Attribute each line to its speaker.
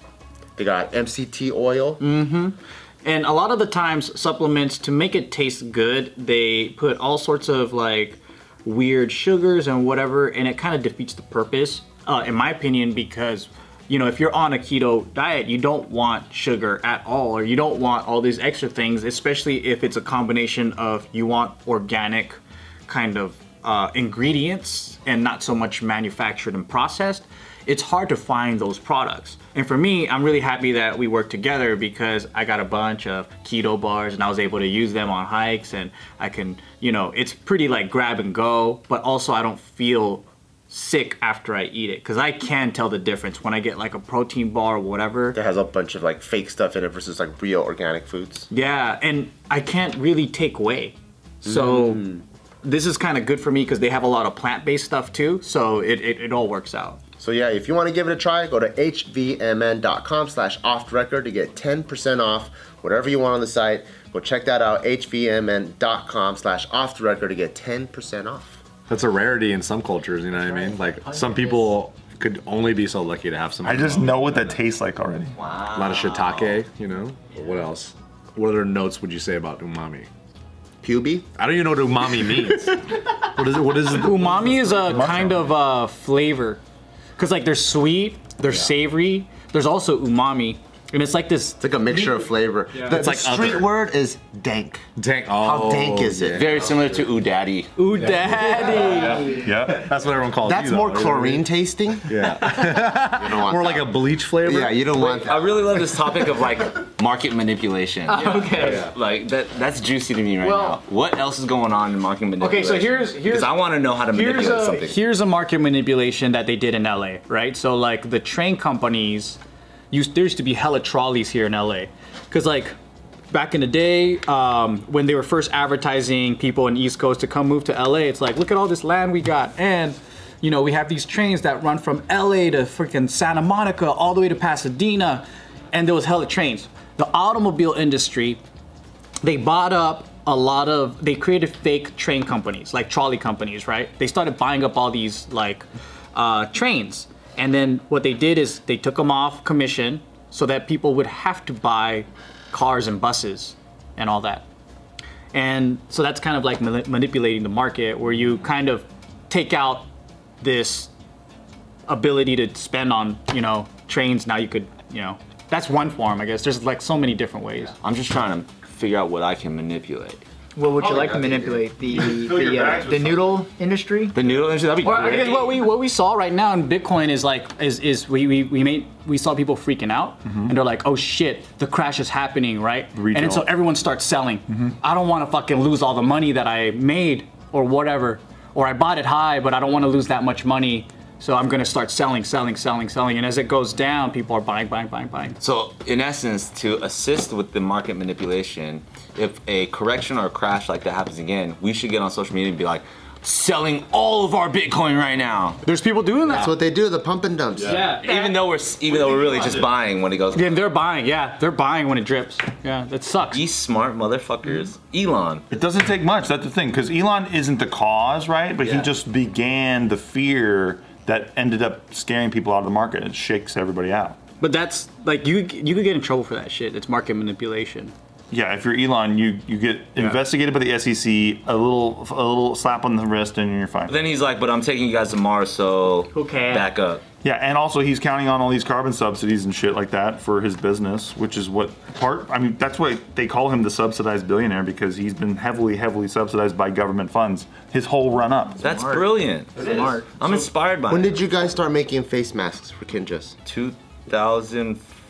Speaker 1: They got MCT oil.
Speaker 2: And a lot of the times, supplements to make it taste good, they put all sorts of like weird sugars and whatever, and it kind of defeats the purpose, uh, in my opinion, because you know if you're on a keto diet, you don't want sugar at all, or you don't want all these extra things, especially if it's a combination of you want organic kind of uh, ingredients and not so much manufactured and processed, it's hard to find those products. And for me, I'm really happy that we work together because I got a bunch of keto bars and I was able to use them on hikes and I can, you know, it's pretty like grab and go, but also I don't feel sick after I eat it because I can tell the difference when I get like a protein bar or whatever.
Speaker 1: that has a bunch of like fake stuff in it versus like real organic foods.
Speaker 2: Yeah, and I can't really take away. So this is kind of good for me because they have a lot of plant based stuff too. So it, it, it all works out.
Speaker 1: So yeah, if you want to give it a try, go to hvmn.com slash off record to get 10% off whatever you want on the site. Go check that out, hvmn.com slash off record to get 10% off.
Speaker 3: That's a rarity in some cultures, you know what I mean? Like some people could only be so lucky to have some.
Speaker 4: I just know what that tastes like already.
Speaker 3: A lot of shiitake, you know? What else? What other notes would you say about umami?
Speaker 1: Pubi?
Speaker 3: I don't even know what umami means. what is it? What is it?
Speaker 2: Umami is a kind of uh, flavor because like they're sweet, they're savory. There's also umami, and it's like this.
Speaker 1: It's like a mixture of flavor. The,
Speaker 3: It's
Speaker 1: the
Speaker 3: like
Speaker 1: street
Speaker 3: other.
Speaker 1: word is dank.
Speaker 3: Dang. Oh,
Speaker 1: How dank is it?
Speaker 5: Very similar to Udaddy.
Speaker 2: Ooh, daddy!
Speaker 4: Yeah.
Speaker 3: That's what everyone calls
Speaker 1: That's
Speaker 3: you, though,
Speaker 1: more
Speaker 3: you know what I
Speaker 1: chlorine
Speaker 3: mean?
Speaker 1: tasting.
Speaker 3: Yeah.
Speaker 1: You don't want
Speaker 3: more
Speaker 1: that.
Speaker 3: like a uh, bleach flavor.
Speaker 1: Yeah, you don't want
Speaker 5: I
Speaker 1: that.
Speaker 5: really love this topic of like market manipulation.
Speaker 2: Okay.
Speaker 5: Like that that's juicy to me right
Speaker 2: Well-
Speaker 5: now. What else is going on in market
Speaker 2: Okay,
Speaker 5: manipulation?
Speaker 2: so here's here's
Speaker 5: because I want to know how to manipulate
Speaker 2: here's a
Speaker 5: something.
Speaker 2: here's a market manipulation that they did in LA, right? So like the train companies used there used to be hella trolleys here in LA, because like back in the day um, when they were first advertising people in East Coast to come move to LA, it's like look at all this land we got and. You know, we have these trains that run from LA to freaking Santa Monica all the way to Pasadena, and there was hella trains. The automobile industry they bought up a lot of they created fake train companies like trolley companies right they started buying up all these like uh, trains and then what they did is they took them off commission so that people would have to buy cars and buses and all that and so that's kind of like mani- manipulating the market where you kind of take out this ability to spend on you know trains now you could you know that's one form i guess there's like so many different ways
Speaker 5: I'm just trying to figure out what I can manipulate.
Speaker 6: What would you like to
Speaker 1: yeah,
Speaker 6: manipulate? The
Speaker 4: Fill your
Speaker 6: the,
Speaker 4: bags
Speaker 6: uh,
Speaker 4: with
Speaker 6: the
Speaker 4: something.
Speaker 6: noodle industry?
Speaker 5: The noodle industry, that'd be
Speaker 2: Or I
Speaker 5: great.
Speaker 2: guess what we what we saw right now in Bitcoin is like is is we we, we made we saw people freaking out and they're like, oh shit, the crash is happening, right? And then so
Speaker 4: Retail.
Speaker 2: everyone starts selling. I don't want to fucking lose all the money that I made or whatever, or I bought it high, but I don't want to lose that much money. So I'm gonna start selling, selling, selling, selling, and as it goes down, people are buying, buying, buying, buying.
Speaker 5: So, in essence, to assist with the market manipulation, if a correction or a crash like that happens again, we should get on social media and be like, selling all of our Bitcoin right now.
Speaker 2: There's people doing that.
Speaker 1: That's what they do, the pump and dumps.
Speaker 2: yeah.
Speaker 5: Even though we're s- even though we're really just buying when it goes.
Speaker 2: And they're buying, yeah, they're buying when it drips. Yeah, that sucks.
Speaker 5: These smart motherfuckers, Elon.
Speaker 4: It doesn't take much. That's the thing, because Elon isn't the cause, right? But
Speaker 5: Yeah.
Speaker 4: he just began the fear that ended up scaring people out of the market. It shakes everybody out.
Speaker 2: But that's like you you could get in trouble for that shit. It's market manipulation.
Speaker 4: Yeah, if you're Elon, you you get investigated by the SEC, a little a little slap on the wrist, and you're fine.
Speaker 5: Then he's like, but I'm taking you guys to Mars, so
Speaker 2: Who cares?
Speaker 5: back up.
Speaker 4: Yeah, and also he's counting on all these carbon subsidies and shit like that for his business, which is what part. I mean, that's why they call him the subsidized billionaire because he's been heavily, heavily subsidized by government funds his whole run up.
Speaker 5: That's brilliant.
Speaker 6: Smart.
Speaker 5: I'm inspired by
Speaker 1: When
Speaker 5: it.
Speaker 1: did you guys start making face masks for Kinjas?
Speaker 5: 2005.